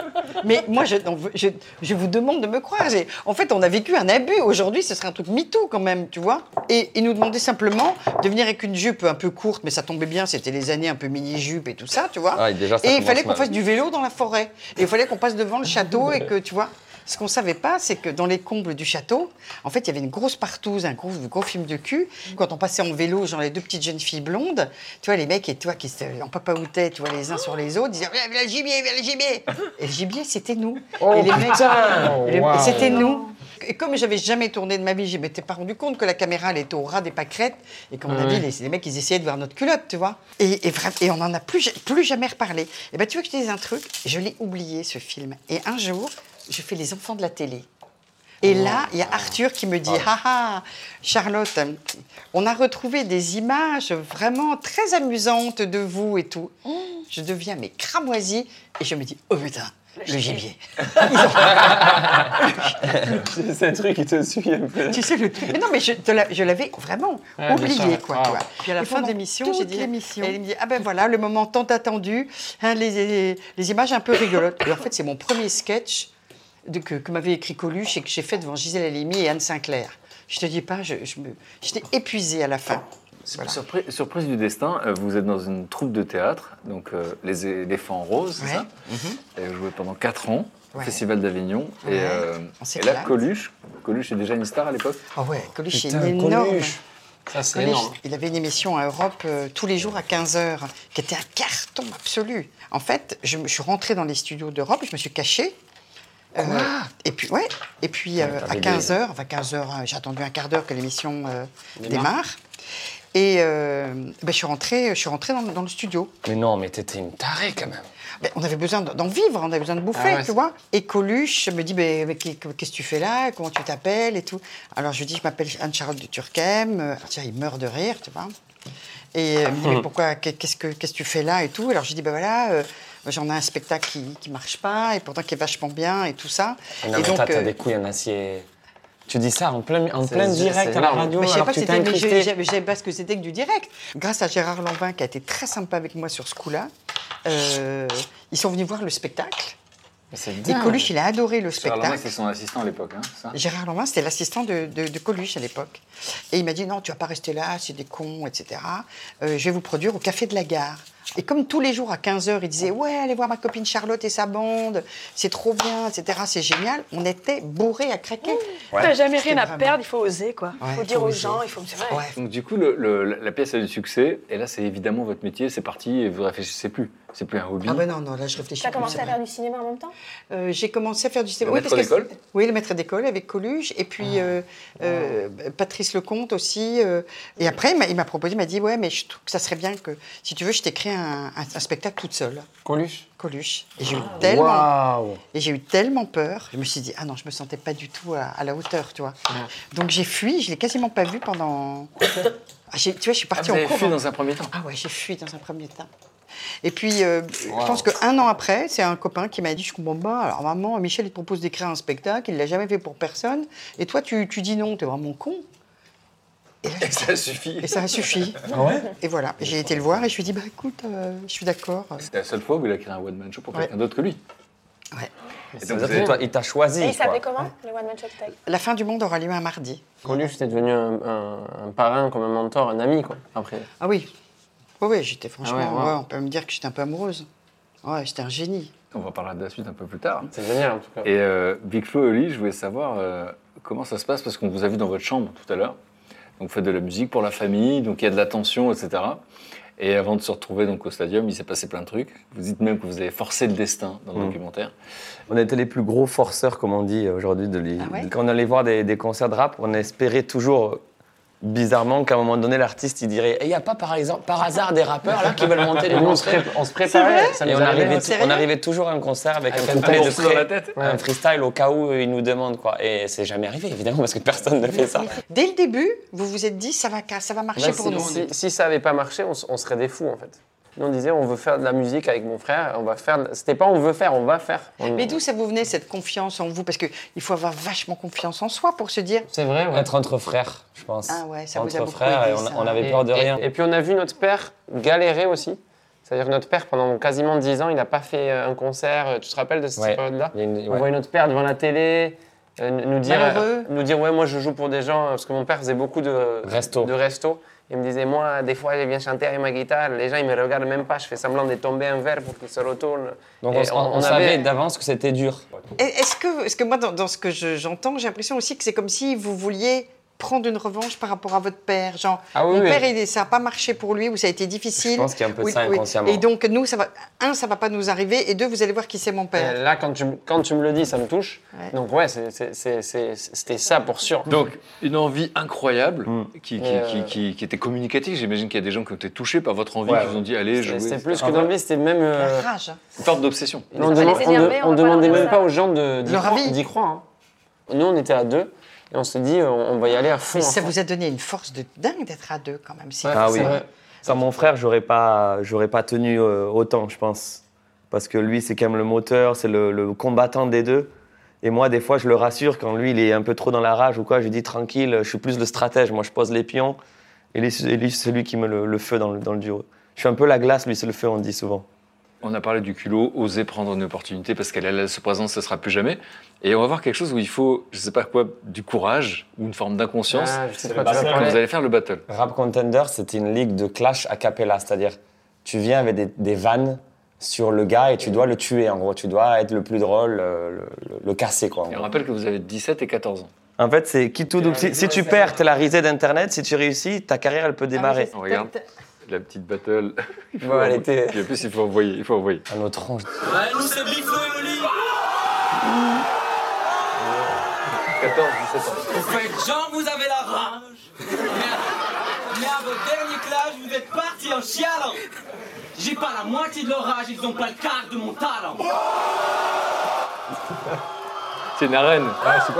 Mais moi, je, non, je, je vous demande de me croire. J'ai- En fait, on a vécu un abus. Aujourd'hui, ce serait un truc MeToo quand même, tu vois. Et il nous demandait simplement de venir avec une jupe un peu courte, mais ça tombait bien, c'était les années un peu mini-jupe et tout ça, tu vois. Ah, et déjà, ça et il commence fallait qu'on mal. fasse du vélo dans la forêt. Et il fallait qu'on passe devant le château et que, tu vois. Ce qu'on savait pas, c'est que dans les combles du château, en fait, il y avait une grosse partouze, un gros, gros film de cul. Quand on passait en vélo, genre les deux petites jeunes filles blondes, tu vois, les mecs et toi qui se- en papaoutaient, tu vois, les uns sur les autres, disaient Viens, viens, le gibier, viens, le gibier Et le gibier, c'était nous. et les mecs, et les- Wow. c'était nous. Et comme j'avais jamais tourné de ma vie, je m'étais pas rendu compte que la caméra elle était au ras des pâquerettes et qu'à mon avis, les, les mecs ils essayaient de voir notre culotte, tu vois. Et, et, vra- et on en a plus, ja- plus jamais reparlé. Et ben tu veux que je te dise un truc Je l'ai oublié ce film. Et un jour, je fais les enfants de la télé. Et là, il y a Arthur qui me dit Ah ah, Charlotte, on a retrouvé des images vraiment très amusantes de vous et tout. Je deviens mais cramoisie et je me dis Oh putain, le gibier. C'est un truc qui te suit un peu. tu sais le truc. Mais non, mais je, te la- je l'avais vraiment Ouais, bien oublié, sûr. quoi. Ah. tu vois. Puis à la fin de l'émission, j'ai dit. Elle me dit ah ben voilà le moment tant attendu, hein, les, les- les images un peu rigolotes. Et en fait, c'est mon premier sketch de- que, que m'avait écrit Coluche et que j'ai fait devant Gisèle Halimi et Anne Sinclair. Je te dis pas, je, je me, j'étais épuisée à la fin. Voilà. Surpri- surprise du destin, euh, vous êtes dans une troupe de théâtre, donc euh, Les éléphants roses, c'est Ouais. ça Mhm. Et vous jouez pendant 4 ans au Ouais. Festival d'avignon. Ouais. Et, euh, On et là, s'éclate. Coluche, Coluche est déjà une star à l'époque. Ah ouais, Coluche est Putain, une énorme. Coluche. Ça, c'est Coluche, énorme. Il avait une émission à Europe euh, tous les jours à 15h, qui était un carton absolu. En fait, je, me- je suis rentrée dans les studios d'Europe, je me suis cachée. Euh, et puis, ouais, et puis euh, à 15h, enfin 15h, j'ai attendu un quart d'heure que l'émission euh, démarre. Et euh, ben, je suis rentrée, je suis rentrée dans, dans le studio. Mais non, mais t'étais une tarée quand même. Ben, on avait besoin d'en vivre, on avait besoin de bouffer, Ah ouais, tu vois. Et Coluche me dit, ben, mais qu'est- qu'est-ce que tu fais là Comment tu t'appelles et tout Alors je lui dis, je m'appelle Anne-Charlotte de Turquem. Euh, tiens, il meurt de rire, tu vois. Et euh, il me dit, mais pourquoi qu'est- Qu'est-ce que qu'est-ce que tu fais là et tout Alors je lui dis, ben voilà, euh, j'en ai un spectacle qui, qui marche pas et pourtant qui est vachement bien et tout ça. Non, et mais t'as euh, t'as des couilles en acier. Tu dis ça en plein, en C'est- plein c'est- direct c'est à la énorme. radio, mais je sais alors pas que que tu t'es c'était- mais je- incrusté. je- je savais pas ce que c'était que du direct. Grâce à Gérard Lanvin qui a été très sympa avec moi sur ce coup-là, euh, ils sont venus voir le spectacle. Mais C'est Et dingue. Coluche, il a adoré le Gérard Lanvin, spectacle. c'est son assistant à l'époque. Hein, c'est ça Gérard Lanvin, c'était l'assistant de, de- de Coluche à l'époque. Et il m'a dit, non, tu vas pas rester là, c'est des cons, etc. Euh, je vais vous produire au Café de la Gare. Et comme tous les jours à 15h, il disait, ouais, allez voir ma copine Charlotte et sa bande, c'est trop bien, etc., c'est génial, on était bourrés à craquer. T'as jamais rien à vraiment- perdre, il faut oser quoi. Il Ouais, faut dire faut aux oser. gens, il faut. C'est vrai. Ouais. Donc du coup, le- le- la pièce a eu du succès, et là, c'est évidemment votre métier, c'est parti, et vous réfléchissez plus. C'est plus un hobby. Ah ben non, non, là je réfléchis. T'as plus, commencé c'est à vrai. faire du cinéma en même temps Euh, j'ai commencé à faire du cinéma. Le oui, maître parce que- d'école Ah. Oui, le maître d'école avec Coluche. Et puis euh, euh, Patrice Lecomte aussi. euh. et après, il m'a- il m'a proposé, il m'a dit Ouais, mais je trouve que ça serait bien que, si tu veux, je t'écris un, un- un spectacle toute seule, Coluche. Coluche. Et j'ai eu, Ah. tellement, et j'ai eu tellement peur. Je me suis dit Ah non, je me sentais pas du tout à, à la hauteur, tu vois. Donc j'ai fui, je l'ai quasiment pas vu pendant. Ah, j'ai- tu vois, je suis Ah, partie vous en avez cours. fui dans un premier temps. Ah ouais, j'ai fui dans un premier temps. Et puis, euh, je pense qu'un an après, c'est un copain qui m'a dit, je comprends pas, alors maman, Michel, il te propose d'écrire un spectacle, il l'a jamais fait pour personne, et toi, tu, tu dis non, t'es vraiment con. Et là, Et ça suffit. Et ça a suffi. Ah Et voilà, j'ai été le voir et je lui ai dit, bah écoute, euh, je suis d'accord. C'était la seule fois où il a créé un one-man show pour Ouais. quelqu'un d'autre que lui. Ouais. Et Ça donc, vous veut dire que avez- toi, il t'a choisi. Et il s'appelait quoi. comment, le One Man Show que t'as eu La fin du monde aura lieu un mardi. Connu, c'était devenu un, un- un parrain, comme un mentor, un ami, quoi. Après, Ah oui. Oui, oui, j'étais franchement, Ah ouais, ouais. ouais, on peut me dire que j'étais un peu amoureuse. Ouais, j'étais un génie. on va parler de la suite un peu plus tard. c'est génial, en tout cas. Et euh, Big Flo et Oli, je voulais savoir euh, comment ça se passe parce qu'on vous a vu dans votre chambre tout à l'heure. Donc vous faites de la musique pour la famille, donc il y a de l'attention, etc. Et avant de se retrouver donc au stadium, il s'est passé plein de trucs. Vous dites même que vous avez forcé le destin dans le Mm. documentaire. On était les plus gros forceurs, comme on dit aujourd'hui. De les- Ah ouais Quand on allait voir des, des concerts de rap, on espérait toujours, euh, bizarrement, qu'à un moment donné, l'artiste il dirait Il n'y a pas par, exemple, par hasard des rappeurs là qui veulent monter les Nous, on se, concerts pré- on se préparait. ça Et nous on arrivait. arrivait, Ah sérieux on arrivait toujours à un concert avec, Avec un un couplet de morceau dans près, la tête un freestyle au cas où ils nous demandent. Quoi. Et c'est jamais arrivé, évidemment, parce que personne ne fait ça. Dès le début, vous vous êtes dit, ça va, ca- ça va marcher Là, pour si, nous. si- si ça n'avait pas marché, on, s- on serait des fous, en fait. Nous, on disait, on veut faire de la musique avec mon frère. On va faire. C'était pas on veut faire, on va faire. On- Mais d'où ça vous venait cette confiance en vous Parce qu'il faut avoir vachement confiance en soi pour se dire, C'est vrai, ouais. Être entre frères, je pense. Ah ouais, ça vous entre a beaucoup frères, aidé, et on- ça. on, avait Et- peur de et- rien. Et, puis on a vu notre père galérer aussi. C'est-à-dire que notre père, pendant quasiment 10 ans, il n'a pas fait euh, un concert. Euh, Tu te rappelles de cette Ouais. période-là Il y a une- On ouais. voyait notre père devant la télé, euh, n- nous dire, Malheureux. nous dire ouais, moi je joue pour des gens, euh, parce que mon père faisait beaucoup de Resto. De resto. Il me disait, moi, des fois, je viens chanter avec ma guitare, les gens, ils me regardent même pas, je fais semblant de tomber un verre pour qu'ils se retournent. Donc Et on, on- on avait- savait d'avance que c'était dur. Et Est-ce que, est que moi, dans, dans ce que je- j'entends, j'ai l'impression aussi que c'est comme si vous vouliez prendre une revanche par rapport à votre père. Genre, Ah oui, mon oui. père, il, ça n'a pas marché pour lui, ou ça a été difficile. Je pense qu'il y a un peu de Oui, ça oui. inconsciemment. Et donc, nous, ça va, un, ça va pas nous arriver, et deux, vous allez voir qui c'est mon père. Et Là, quand tu, me- quand tu me le dis, ça me touche. Ouais. Donc ouais, c'est- c'est- c'est- c'est- c'était ça pour sûr. Donc une envie incroyable qui, qui, Euh. qui, qui- qui était communicative. J'imagine qu'il y a des gens qui ont été touchés par votre envie, Ouais. qui vous ont dit allez jouer. C'est c'est etc. plus que d'envie, c'était même... euh, La Ah rage. hein. Une forme d'obsession. On, va demande- les on de- énerver, on on va pas demandait leur même dire pas ça. aux gens de- d'y Leur croire. avis. d'y croire, hein. Nous, on était à deux et on se dit, on, on va y aller à fond. hein. Mais à ça fond. vous a donné une force de dingue d'être à deux, quand même. C'est- Ouais, Ah c'est oui. vrai. Sans mon frère, j'aurais pas, j'aurais pas tenu euh, autant, je pense. Parce que lui, c'est quand même le moteur, c'est le, le combattant des deux. Et moi, des fois, je le rassure quand lui, il est un peu trop dans la rage ou quoi. Je lui dis tranquille, je suis plus le stratège. Moi, je pose les pions. Et lui, c'est- et lui, c'est lui qui met le, le feu dans le, dans le duo. Je suis un peu la glace, lui, c'est le feu, on dit souvent. On a parlé du culot, oser prendre une opportunité parce qu'elle elle se présente, ça sera plus jamais. Et on va voir quelque chose où il faut, je sais pas quoi, du courage ou une forme d'inconscience. Ah, je sais de quand quoi tu vas parler. vous allez faire le battle. Rap Contender, c'était une ligue de clash a cappella, c'est-à-dire tu viens avec des, des vannes sur le gars et tu dois le tuer, en gros. Tu dois être le plus drôle, euh, le, le- le casser, quoi. en Et gros. on rappelle que vous avez 17 et 14 ans. En fait, c'est qui tout double. Si, si tu perds, t'es la risée d'Internet. Si tu réussis, ta carrière, Ah, elle peut démarrer. On regarde la petite battle. Il faut Bon, elle envoyer. était- Et en plus, il faut envoyer. Il faut envoyer. À notre rang. Nous c'est Big Flo et Oli. 14, 17 ans. Vous faites genre vous avez la rage. Mais, mais à votre dernier clash, vous êtes partis en chialant. J'ai pas la moitié de leur rage, ils ont pas le quart de mon talent. C'est une arène. Ah,